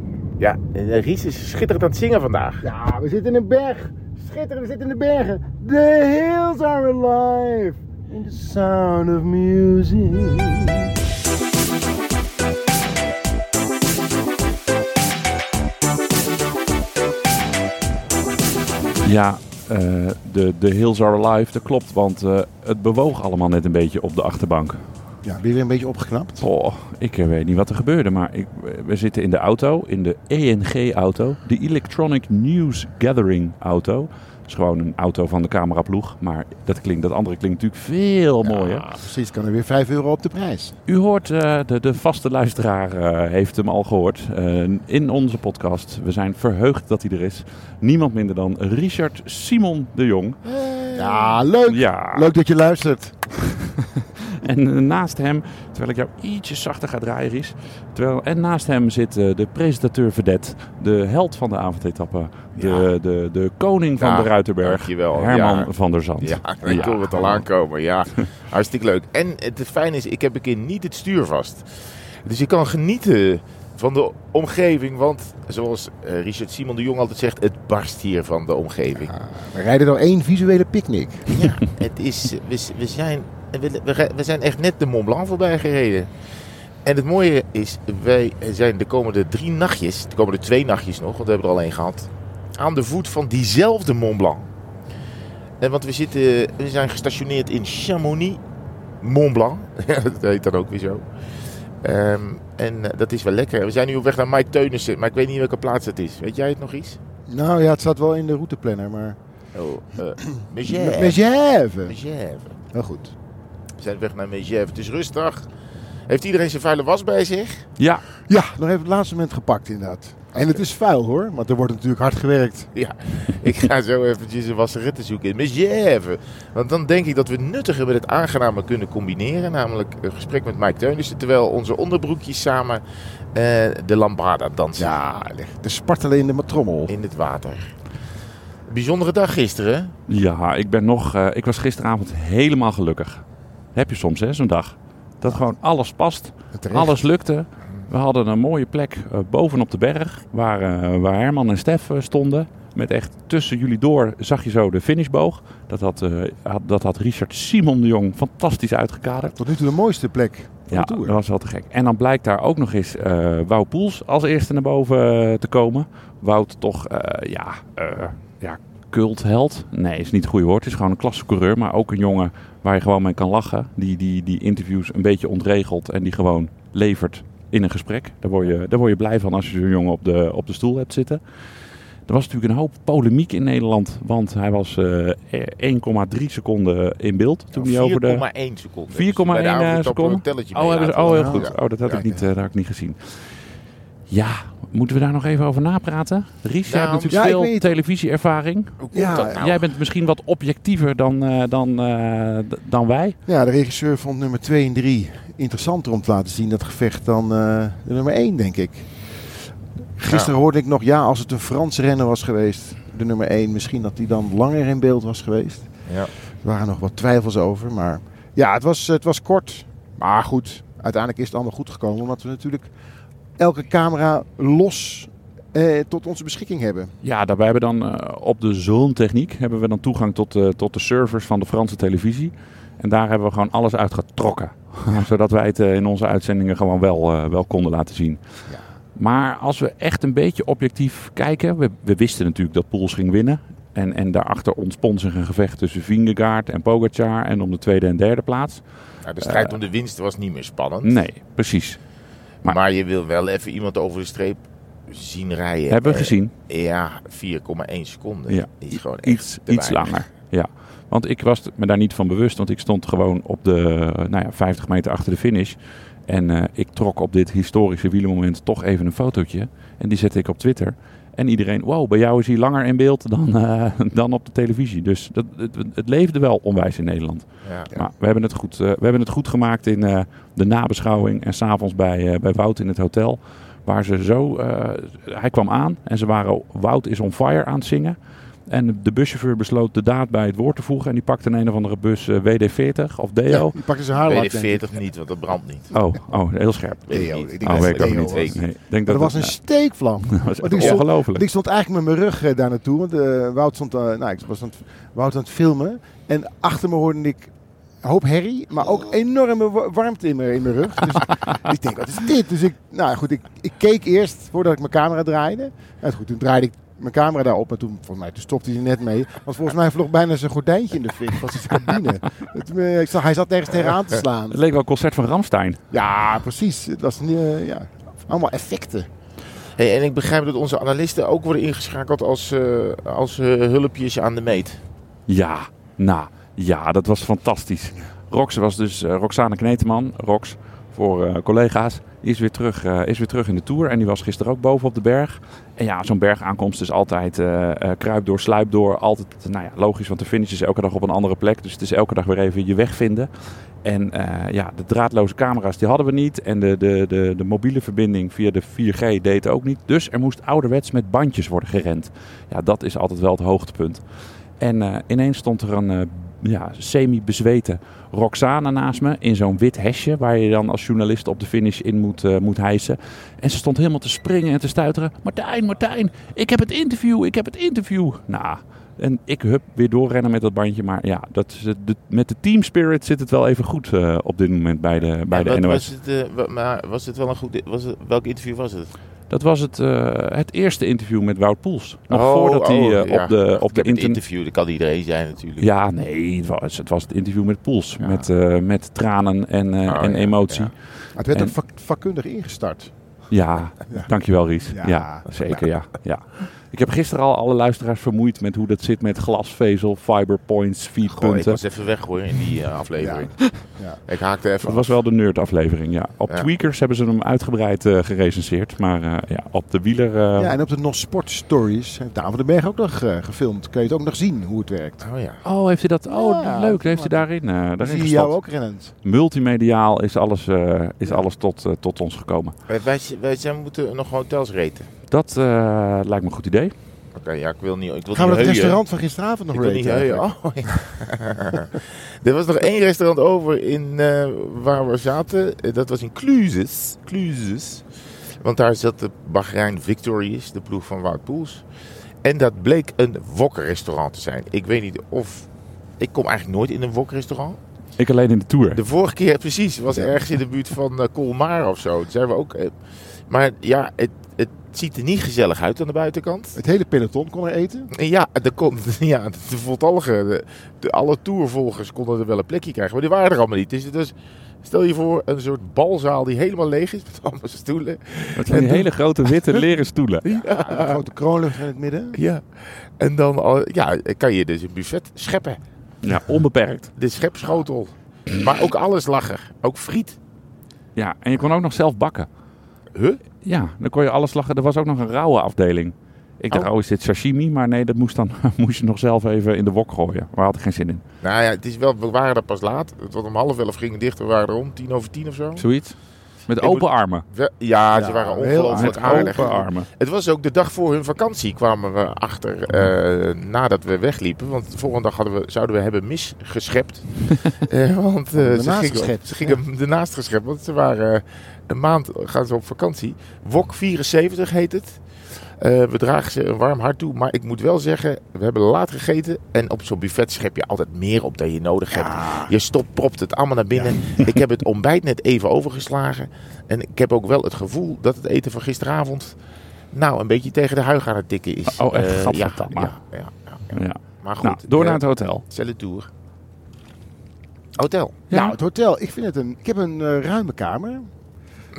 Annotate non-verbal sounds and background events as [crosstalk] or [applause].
Ja, en Ries is schitterend aan het zingen vandaag. Ja, we zitten in een berg. Schitterend, we zitten in de bergen. The hills are alive in the sound of music. Ja, eh, de, de Hills Are Alive, dat klopt, want eh, het bewoog allemaal net een beetje op de achterbank. Ja, ben je weer een beetje opgeknapt? Oh, ik weet niet wat er gebeurde, maar ik, eh, we zitten in de auto, in de E ENG-auto, de Electronic News Gathering auto. Dat is gewoon een auto van de cameraploeg, maar dat, klinkt, dat andere klinkt natuurlijk veel mooier. Precies, kan er weer 5 euro op de prijs. U hoort, eh, de, de vaste luisteraar eh, heeft hem al gehoord eh, in onze podcast. We zijn verheugd dat hij er is. Niemand minder dan Richard Simon de Jong. Eh. Ja, leuk. Ja. Leuk dat je luistert. En eh, naast hem, terwijl ik jou ietsje zachter ga draaien, Ries. Terwijl, en naast hem zit eh, de presentateur Verdet, de held van de avondetappe. De, Ja. de, de koning van Ja, de Ruitenberg, dankjewel. Herman Ja. van der Zand. Ja, ik wil het al aankomen. [laughs] Ja, hartstikke leuk. En het fijne is, ik heb een keer niet het stuur vast. Dus je kan genieten van de omgeving. Want zoals eh, Richard Simon de Jong altijd zegt, het barst hier van de omgeving. We rijden door één visuele picknick. Ja, het is, we, we, zijn, we, we re- we zijn echt net de Mont Blanc voorbij gereden. En het mooie is, wij zijn de komende drie nachtjes, de komende twee nachtjes nog, want we hebben er al één gehad, aan de voet van diezelfde Mont Blanc. En want we, zitten, we zijn gestationeerd in Chamonix, Mont Blanc. [laughs] Ja, dat heet dan ook weer zo. Ehm, en eh, dat is wel lekker. We zijn nu op weg naar Mike Teunissen, maar ik weet niet welke plaats het is. Weet jij het nog iets? Nou ja, het staat wel in de routeplanner, maar... Oh, eh Met Megève. Megève. Megève. Wel goed. We zijn weg naar Megève. Het is rustig. Heeft iedereen zijn vuile was bij zich? [laughs] Ja, Ja, nog even het laatste moment gepakt inderdaad. En het is vuil hoor, want er wordt natuurlijk hard gewerkt. Ja, ik ga zo eventjes een wasserette zoeken in Megève. Want dan denk ik dat we het nuttige met het aangename kunnen combineren. Namelijk een gesprek met Mike Teunissen. Terwijl onze onderbroekjes samen eh, de lambada dansen Ja, de spartelen in de trommel. in het water. Bijzondere dag gisteren. ja ik, ben nog, eh, ik was gisteravond helemaal gelukkig. Heb je soms hè, zo'n dag. Dat gewoon alles past, Terecht. alles lukte. We hadden een mooie plek eh, bovenop de berg, waar, eh, waar Herman en Stef eh, stonden. Met echt tussen jullie door zag je zo de finishboog. Dat had, eh, had- dat had Richard Simon de Jong fantastisch uitgekaderd. Tot nu toe de mooiste plek van Ja, de Tour. dat was wel te gek. En dan blijkt daar ook nog eens eh Wout Poels als eerste naar boven eh, te komen. Wout toch, eh, ja, eh ja, cultheld. Nee, is niet het goede woord. Het is gewoon een klassecoureur, maar ook een jongen waar je gewoon mee kan lachen. Die, die, die interviews een beetje ontregelt en die gewoon levert in een gesprek. Daar word je, daar word je blij van als je zo'n jongen op de, op de stoel hebt zitten. Er was natuurlijk een hoop polemiek in Nederland, want hij was eh, 1,3 seconden in beeld toen hij over de... 4,1 seconden. Dus 4,1 Bij de avondetappe seconden? een telletje Oh, mee hebben ze, laten oh heel doen. goed. Ja. Oh, dat had, Ja, ik niet, eh, dat had ik niet gezien. Ja, moeten we daar nog even over napraten? Ries, jij hebt Nou, ja, natuurlijk ik veel weet- televisieervaring. Hoe komt Ja, dat nou? Jij bent misschien wat objectiever dan, eh, dan, eh, d- dan wij. Ja, de regisseur vond nummer 2 en 3 interessanter om te laten zien dat gevecht dan eh, de nummer 1, denk ik. Gisteren hoorde ik nog, ja, als het een Frans renner was geweest, de nummer 1, misschien dat die dan langer in beeld was geweest. Ja. Er waren nog wat twijfels over, maar ja, het was, het was kort. Maar goed, uiteindelijk is het allemaal goed gekomen, omdat we natuurlijk elke camera los eh, tot onze beschikking hebben. Ja, daarbij hebben we dan eh, op de zoontechniek hebben we dan toegang tot, eh, tot de servers van de Franse televisie. En daar hebben we gewoon alles uitgetrokken. [laughs] Zodat wij het eh, in onze uitzendingen gewoon wel, eh, wel konden laten zien. Ja. Maar als we echt een beetje objectief kijken. We, we wisten natuurlijk dat Pools ging winnen. En, en daarachter ontspon zich een gevecht tussen Vingegaard en Pogacar. En om de tweede en derde plaats. Nou, de Eh, strijd om de winst was niet meer spannend. Nee, precies. Maar, Maar- je wil wel even iemand over de streep zien rijden. Hebben we Eh, gezien. Ja, 4,1 seconden. Ja. Is gewoon echt iets, te iets weinig. langer. Ja, want ik was me daar niet van bewust, want ik stond gewoon op de eh, nou ja, 50 meter achter de finish. En eh, ik trok op dit historische wielermoment toch even een fotootje. En die zette ik op Twitter. En iedereen, wow, bij jou is hij langer in beeld dan, eh, [laughs] dan op de televisie. Dus dat, het, het leefde wel onwijs in Nederland. Ja. Maar we hebben het goed, eh, we hebben het goed gemaakt in eh, de nabeschouwing en s'avonds bij, eh, bij Wout in het hotel. Waar ze zo, eh, hij kwam aan en ze waren Wout is on fire aan het zingen. En de buschauffeur besloot de daad bij het woord te voegen. En die pakte een of andere bus eh, WD-40 of DO. Ja, die pakte zijn haar Weet lak, ik 40 niet, want dat brandt niet. Oh, oh, heel scherp. Weet ik Theo, niet. ik oh, dat weet ik het ook EO niet. was. Weet ik niet. Nee, ik denk Maar dat dat was het- een steekvlam. nou, dat maar was echt die- ongelooflijk. Want ik stond eigenlijk met mijn rug eh, daar naartoe. Want eh, Wout, stond, eh, nou, ik was aan het, Wout aan het filmen. En achter me hoorde ik een hoop herrie. Maar ook enorme wa- warmte in mijn, in mijn rug. Dus [laughs] ik denk, wat is dit? Dus ik, nou goed, ik, ik keek eerst voordat ik mijn camera draaide. Nou, goed, toen draaide ik mijn camera daarop. Maar toen, volgens mij, toen stopte hij er net mee. Want volgens mij vloog bijna zijn gordijntje in de fik van zijn cabine. [laughs] Het, eh, ik zag, hij zat ergens tegenaan te slaan. Het leek wel een concert van Ramstein. Ja, precies. Het was niet, eh, ja, allemaal effecten. Hey, en ik begrijp dat onze analisten ook worden ingeschakeld als, eh, als eh, hulpjes aan de meet. Ja, nou, ja, dat was fantastisch. Rox was dus eh, Roxane Kneteman, Rox, voor eh, collega's, is weer, terug, eh, is weer terug in de Tour. En die was gisteren ook boven op de berg. En ja, zo'n bergaankomst is altijd eh, eh, kruip door, sluip door. Altijd, nou ja, logisch, want de finish is elke dag op een andere plek. Dus het is elke dag weer even je weg vinden. En eh, ja, de draadloze camera's die hadden we niet. En de, de, de, de mobiele verbinding via de 4G deed ook niet. Dus er moest ouderwets met bandjes worden gerend. Ja, dat is altijd wel het hoogtepunt. En eh, ineens stond er een eh, ja, semi-bezweten Roxane naast me in zo'n wit hesje. Waar je dan als journalist op de finish in moet, eh, moet hijsen. En ze stond helemaal te springen en te stuiteren. Martijn, Martijn, ik heb het interview, ik heb het interview. Nou, en ik hup weer doorrennen met dat bandje. Maar ja, dat is, het- de, met de team spirit zit het wel even goed eh, op dit moment bij de, bij En de wat NOS. Was het, eh, wa- maar was het wel een goed... Was het, welk interview was het? Dat was het, eh, het eerste interview met Wout Poels. Nog Oh, voordat hij oh, eh, ja. op de, op de Ik heb het internet... interview, dat kan iedereen zijn natuurlijk. Ja, nee, het was het, was het interview met Poels. Ja. Met, eh, met tranen en, eh, Oh, en ja, emotie. ja. Ja. Maar het werd En- ook vak- vakkundig ingestart. Ja. dankjewel Ries. Ja. Ja, zeker ja. ja. Ik heb gisteren al alle luisteraars vermoeid met hoe dat zit met glasvezel, fiberpoints, Goh, ik feedpunten. was even weg hoor, in die eh, aflevering. Ja. Ik haakte even Dat was wel de nerdaflevering, ja. Op Ja. Tweakers hebben ze hem uitgebreid eh gerecenseerd. Maar eh, ja, op de wieler... eh, Ja, en op de Nos Sport Stories heeft Daan van den Berg ook nog eh, gefilmd. Kun je het ook nog zien hoe het werkt. af. Oh ja. Oh, heeft hij dat? Oh, Ja, leuk. Heeft hij maar- daarin, eh daarin Dan zie je gestapt. jou ook rennend. Multimediaal is alles, eh, is alles tot, eh, tot ons gekomen. Wij, wij- wij zijn moeten nog hotels reten. Dat eh, lijkt me een goed idee. Oké, ja, ik wil niet... Ik wil Gaan niet we dat heuien. restaurant van gisteravond nog Ik wil niet raten heuien. eigenlijk? Oh, ja. [laughs] er was nog één restaurant over in, eh, waar we zaten. Eh, Dat was in Cluses. Cluses. Want daar zat de Bahrein Victorious, de ploeg van Wout Poels. En dat bleek een wokrestaurant te zijn. Ik weet niet of... Ik kom eigenlijk nooit in een wokrestaurant. Ik alleen in de Tour. De vorige keer, precies, was Ja. ergens in de buurt van eh Colmar of zo. Toen zijn we ook... eh, maar ja, het, het ziet er niet gezellig uit aan de buitenkant. Het hele peloton kon er eten. Ja, de, kon, [laughs] ja, de voltallige, de, de- alle tourvolgers konden er wel een plekje krijgen. Maar die waren er allemaal niet. Dus, het was- stel je voor een soort balzaal die helemaal leeg is met [laughs] allemaal stoelen. Met van die hele grote witte leren stoelen. Een grote kroonlucht in het midden. Ja. En dan al- ja, kan je dus een buffet scheppen. Ja, onbeperkt. De schepschotel. Maar ook alles lag er. Ook friet. Ja, en je kon ook nog zelf bakken. Huh? Ja, dan kon je alles lachen. Er was ook nog een rauwe afdeling. Ik dacht, Oh. oh, is dit sashimi? Maar nee, dat moest, dan, [laughs] moest je nog zelf even in de wok gooien. Maar daar had ik geen zin in. Nou ja, het is wel, we waren er pas laat. Tot om half elf gingen dicht. We waren er om tien over tien of zo. Zoiets? Met Ik open moet- armen. We- ja, ze Ja, waren heel ongelooflijk Met aardig. open armen. Het was ook de dag voor hun vakantie kwamen we achter eh, nadat we wegliepen. Want de volgende dag hadden we, zouden we hebben misgeschept. Eh, want eh, Ernaast ze gingen, geschept, ze gingen ernaast geschept. Want ze waren eh, een maand gaan ze op vakantie. Wok 74 heet het. Eh, we dragen ze een warm hart toe. Maar ik moet wel zeggen, we hebben laat gegeten. En op zo'n buffet schep je altijd meer op dan je nodig hebt. Je stopt, propt het allemaal naar binnen. Ik heb het ontbijt net even overgeslagen. En ik heb ook wel het gevoel dat het eten van gisteravond... nou, een beetje tegen de huig aan het tikken is. Oh, echt? Eh, ja, ja, Gadverdamme. ja, ja, ja. Ja. Maar goed, Nou, door eh, naar het hotel. c'est le tour. Hotel. Ja. Nou, het hotel. Ik, vind het een, ik heb een eh, ruime kamer.